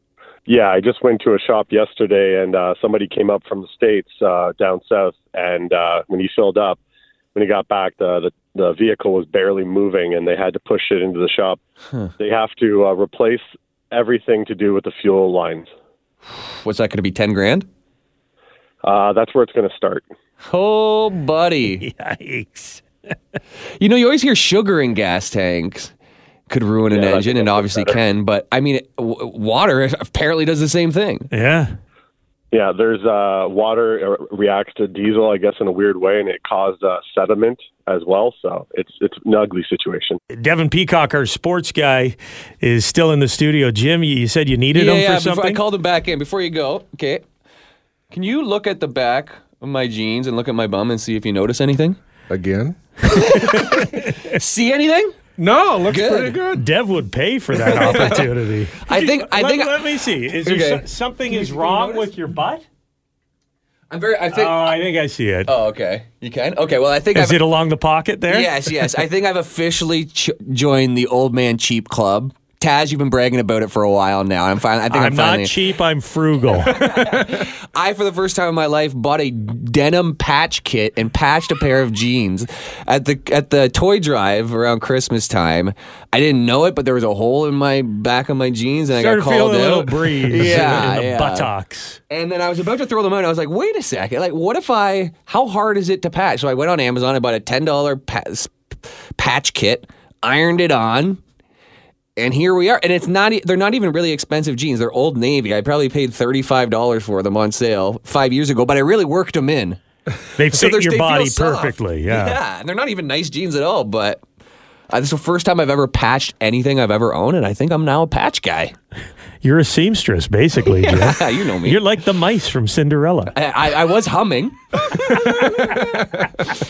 Yeah, I just went to a shop yesterday, and uh, somebody came up from the states uh, down south, and uh, when he filled up, when he got back, the, the the vehicle was barely moving, and they had to push it into the shop. They have to uh, replace everything to do with the fuel lines. What's that going to be? Ten grand? Uh, that's where it's going to start. Oh, buddy! Yikes. You know you always hear sugar in gas tanks could ruin an Yeah, that's- engine, and that's obviously better. can. But I mean, w- water apparently does the same thing. Yeah. Yeah, there's uh, water uh, reacts to diesel, I guess, in a weird way, and it caused uh, sediment as well. So it's it's an ugly situation. Devin Peacock, our sports guy, is still in the studio. Jim, you you said you needed him for yeah. Before, something. I called him back in before you go. Okay, can you look at the back of my jeans and look at my bum and see if you notice anything? Again? see anything? No, looks Good. pretty good. Dev would pay for that opportunity. I think. I let, think. let me see. Is there Okay. so- something is wrong with your butt? I'm very. I Oh, think. I think I see it. Is oh, okay. You can. Okay. Well, I think. I've, it along the pocket there? Yes, yes. I think I've officially ch- joined the old man cheap club. Taz, you've been bragging about it for a while now. I'm finally. I think I'm, I'm finally. not cheap. I'm frugal. I, for the first time in my life, bought a denim patch kit and patched a pair of jeans at the at the toy drive around Christmas time. I didn't know it, but there was a hole in my back of my jeans, and I Started got called feeling a out. little breeze yeah, in the yeah. buttocks. And then I was about to throw them out. And I was like, wait a second. Like, what if I, how hard is it to patch? So I went on Amazon, I bought a $10 pa- s- patch kit, ironed it on. And here we are. And it's not, e- they're not even really expensive jeans. They're Old Navy. I probably paid $35 for them on sale five years ago, but I really worked them in. They fit your they're- they feel body soft. perfectly. Yeah. Yeah. And they're not even nice jeans at all, but uh, this is the first time I've ever patched anything I've ever owned. And I think I'm now a patch guy. You're a seamstress, basically, Jim. you know me. You're like the mice from Cinderella. I, I, I was humming.